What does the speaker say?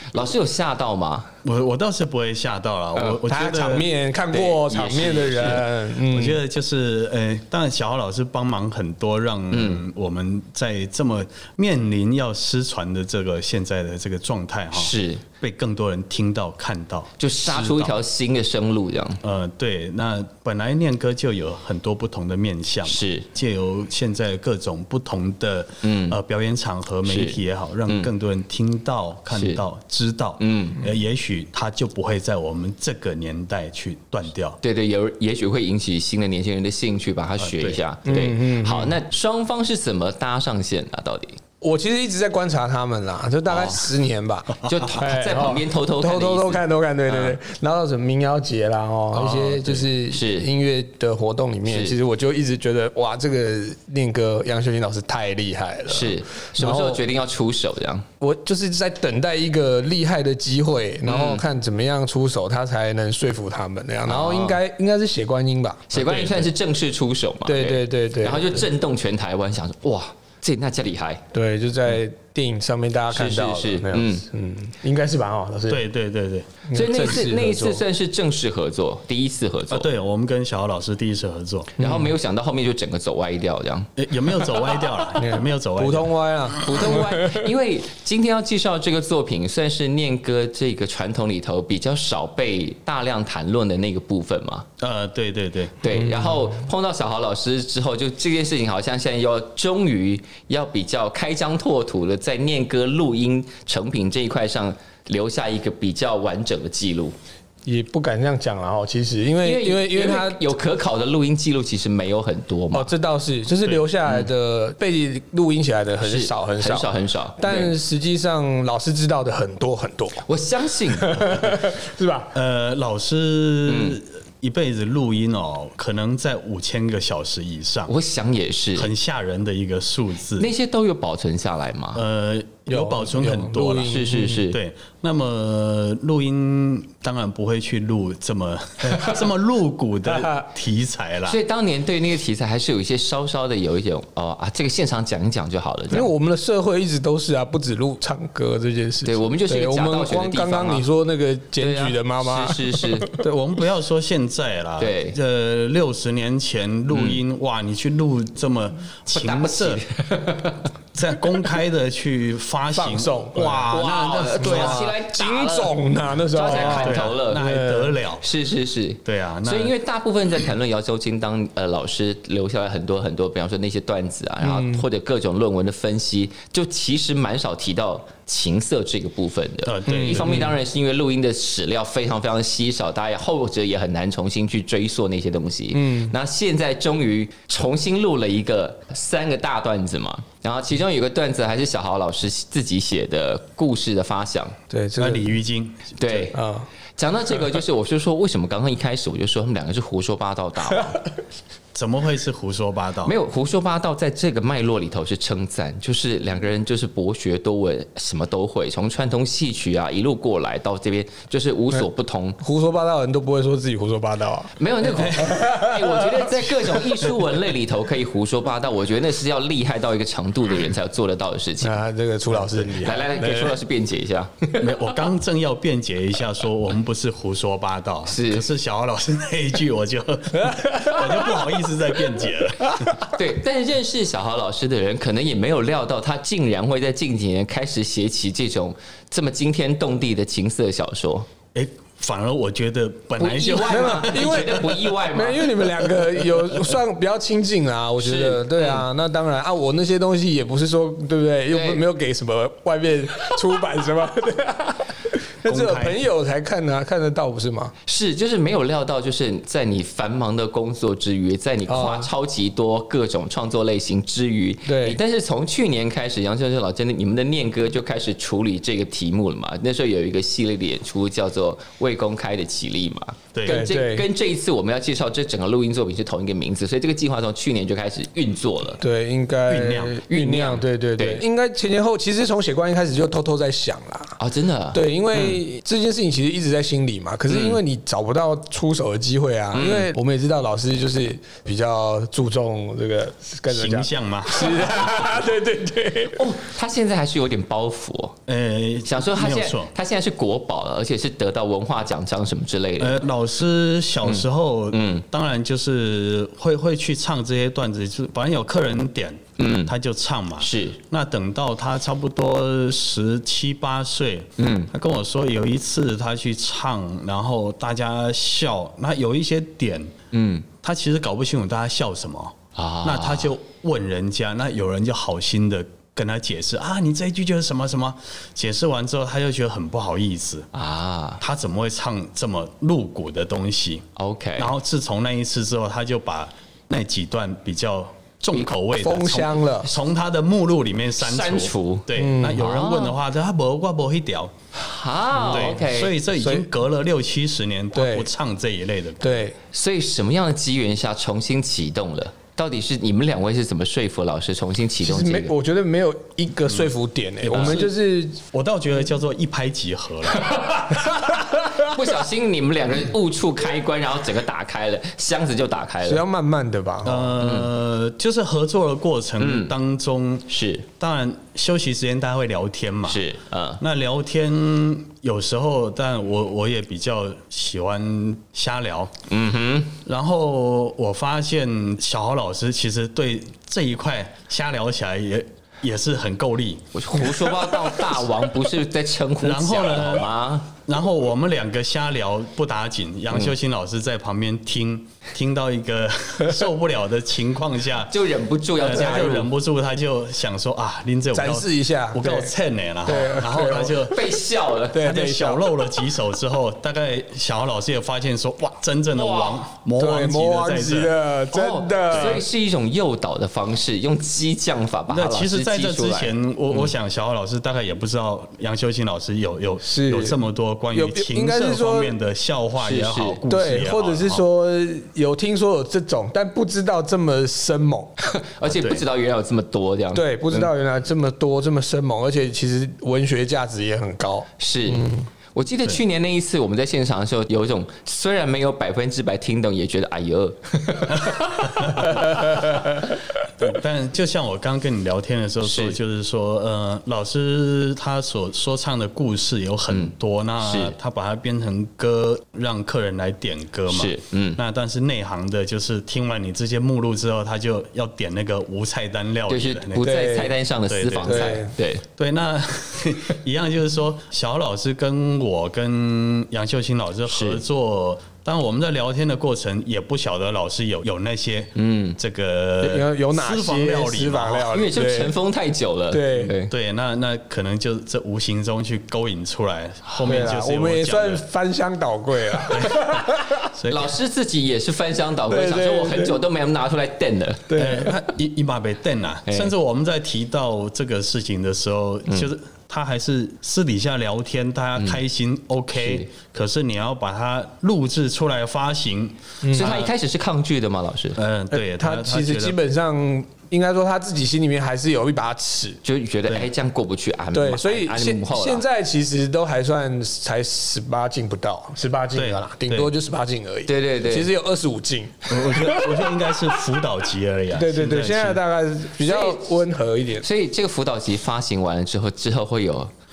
老师有吓到吗？我我倒是不会吓到了，呃我我觉呃他得场面看过场面的人，我嗯，觉得就是，呃，当然小豪老师帮忙很多，让我们在这么面临要失传的这个现在的这个状态哦哈，是，被更多人听到看到，就杀出一条新的生路，这样。哦呃，对，那本来念歌就有很多不同的面向，是借由现在各种不同的嗯呃表演场合、媒体也好，让嗯更多人听到、看到、知道，嗯，呃，也许它就不会在我们这个年代去断掉。对对，有也许会引起新的年轻人的兴趣，把它学一下。对，嗯好，那双方是怎么搭上线的、啊？到底我其实一直在观察他们啦，就大哦概十年吧， 就偷哎在旁边偷偷看偷的意思嗯偷偷看偷看，对对对。然后什么民谣节啦，哦，一些就是是音乐的活动里面，是其实我就一直觉得哇，这个念歌杨秀清老师太厉害了。是什么时然候后啊决定要出手这样？我就是在等待一个厉害的机会，然嗯后看怎么样出手，他才能说服他们那样。然后应该应该是写观音吧？哦血观音算是正式出手嘛？对对对对然后就震动全台湾，想说哇，这也那家厉害，对，就在电影上面大家看到的嗯是是是那样子，嗯，应该是吧？哦，老师，对对对对，嗯，所以那一正式次合那一次作算是正式合作，第一次合作，啊，，对我们跟小豪老师第一次合作，然后没有想到后面就整个走歪掉这样。诶有没有走歪掉 了？有没有走歪掉？哎普通歪啊啦，普通歪，因为今天要介绍这个作品，算是念歌这个传统里头比较少被大量谈论的那个部分嘛。呃，对对对，对，嗯然后碰到小豪老师之后，就这件事情好像现在要终于要比较开疆拓土的，在念歌录音成品这一块上留下一个比较完整的记录，也不敢这样讲了哦。其实，因为因为因为他有可考的录音记录，其实没有很多嘛哦，，这倒是，就是留下来的被录音起来的很嗯是少很很少少，很少，对但实际上老师知道的很多很 多，我相信是吧？呃，老师呃一辈子录音哦，可能在五千个小时以上，我想也是，很吓人的一个数字。那些都有保存下来嗯吗？呃，有保存有很多录了音。是是是，对，那么录音当然不会去录这么 这么露骨的题材啦 所。以当年对那个题材还是有一些稍稍的有一种哦啊，这个现场讲一讲就好了。这因为样我们的社会一直都是啊，不止录唱歌这件事情，对我们就是一个对我假们道学的光地方刚啊刚你说那个检对啊举的妈妈，是是是，对，我们不要说现在啦，对呃，六十年前录音，哇，你去录这么情色，在公开的去发行放送，哇，哇那那对抓起啊，来警打了总啊，那时候抓起来砍对啊头了那还得了？是是是。对啊，那所以，因为大部分在谈论姚秋金当呃老师留下来很多很多，比方说那些段子嗯啊，然后或者各种论文的分析，就其实蛮少提到情色这个部分的。呃对一方面当然是因为录音的史料非常非常稀少，大家也后者也很难重新去追溯那些东西。嗯，那现在终于重新录了一个三个大段子嘛，然后其中有个段子还是小豪老师自己写的故事的发想，对这那个鲤鱼精，对，啊，讲到这个，就是我是说，为什么刚刚一开始我就说他们两个是胡说八道大 王？怎么会是胡说八道？没有胡说八道，在这个脉络里头是称赞，就是两个人就是博学多闻，什么都会，从传统戏曲啊一路过来到这边，就是无所不通。胡说八道的人都不会说自己胡说八道啊， 没有那种， 哎，我觉得在各种艺术文类里头可以胡说八道，我觉得那是要厉害到一个程度的人才做得到的 事情。啊，这个楚老师来来，给舒老师辩解一下。没有，我刚正要辩解一下，说我们不是胡说八道，是可是小豪老师那一句， 我就我就不好意思再辩解了。 对，但是认识小豪老师的人，可能也没有料到他竟然会在近几年开始写起这种这么惊天动地的情色小说，哎，反而我觉得本不来意就外吗？没有你觉得不意外吗没有，？因为你们两个有算比较亲近啊，我觉得是对嗯啊，那当然啊，我那些东西也不是说对不对，又对不没有给什么外面出版 什么的，那只有公开朋友才看啊，看得到不是吗？是，就是没有料到，就是在你繁忙的工作之余，在你跨哦超级多各种创作类型之余，对你但是从去年开始，杨教授老真的你们的念歌就开始处理这个题目了嘛？那时候有一个系列的演出叫做《未公开的绮丽》嘛，对跟这对跟这一次我们要介绍这整个录音作品是同一个名字，所以这个计划从去年就开始运作了。对，应该酝酿酝酝酿酿，对对对，对应该前前后其实从写观音开始就偷偷在想啦。啊、真的，，对，因为嗯这件事情其实一直在心里嘛，可是因为你找不到出手的机会啊，嗯因为我们也知道老师就是比较注重这个跟人形家，象嘛，对对对，哦，他现在还是有点包袱哦、呃，想说他没现有在错。他现在是国宝了，而且是得到文化奖章什么之类的。呃，老师小时候，嗯，当然就是会会去唱这些段子，就是反正有客人点，嗯，他就唱嘛。是那等到他差不多十七八岁，嗯，他跟我说有一次他去唱，然后大家笑，那有一些点，嗯，他其实搞不清楚大家笑什么啊那他就问人家，那有人就好心的跟他解释啊，你这一句就是什么什么，解释完之后他就觉得很不好意思，啊他怎么会唱这么露骨的东西？ ，OK，然后自从那一次之后，他就把那几段比较重口味的封箱了从从他的目录里面删除。删除对，那有人问的话，他不我不会屌。好对哦，OK，所以这已所以经隔了六七十年，他对不唱这一类的歌。对，所以什么样的机缘下重新启动了？到底是你们两位是怎么说服老师重新启其动实这没， 个？我觉得没有一个欸说服点诶、我们就是 我倒觉得叫做一拍即合了。不小心你们两个人误触开关，然后整个打开了，箱子就打开只了。要慢慢的吧。呃，就是合作的过嗯程当中，是当然休息时间大家会聊天嘛，是，嗯，那聊天有时候，但我我也比较喜欢瞎聊。嗯哼。然后我发现小豪老师其实对这一块瞎聊起来也也是很够力。我胡说八道大王不是在称呼然后讲呢好吗？然后我们两个瞎聊不打紧，杨秀清老师在旁边嗯听，听到一个受不了的情况 下，就忍不住要呃加他就入忍不住，他就想说啊，林这我展示一下我跟我对蹭你了哈。对然后他就被笑了。对他就小露了几手之 后，大概小豪老师也发现说，哇，真正的王哇魔对，魔王王级级的在这。的，哦真所的以，是一种诱导的方式，用激将法把他那老师其实，在这激出之来前，我我想小豪老师大概也不知道杨修清老师有有是有这么多关有于有应情该是色方说面的笑话也是好，是故事对也，好，或者是哈说有听说有这种，但不知道这么生猛，嗯而啊且不知道原来有这么多这样。对，不知道原来这么多这么生猛，而且其实文学价值也很高。是。嗯我记得去年那一次我们在现场的时候，有一种虽然没有百分之百听懂，也觉得哎呦， 对，但就像我刚跟你聊天的时候说，是就是说，呃，老师他所说唱的故事有很多，那嗯是他把它编成歌，让客人来点歌嘛。是嗯那但是内行的，就是听完你这些目录之后，他就要点那个无菜单料就理是的那不个。在对菜单上的私房菜。对，对，那 一样就是说，小老师跟我跟杨秀清老师合作。当我们在聊天的过程，也不晓得老师有有那些，嗯，这个有有哪私些房料理嘛，私房料理？因为就对尘封太久了。对对，对，那那可能就这无形中去勾引出来，后对面就啦，是我们也讲算的翻箱倒柜了。所以老师自己也是翻箱倒柜，对想说对我很久都没有拿出来瞪了。对，哎他一一把被瞪啊。哎甚至我们在提到这个事情的时候，嗯就是他还是私底下聊天，大家开嗯心 OK，可是你要把它录制出来发行，嗯所以他一开始是抗拒的嘛，老师嗯， 对哎他其觉实得基本上应该说他自己心里面还是有一把尺。就觉得对哎这样过不去啊。对，麻所以啊你现母后啦现在其实都还算才十八禁不到，十八禁了啦，对顶多就十八禁而已。对对对其实有二十五禁。我我觉得我觉得应该是辅导级而已啊。 对对对，现在是大概是比较温和一点。所以这个辅导级发行完了之后，之后会 有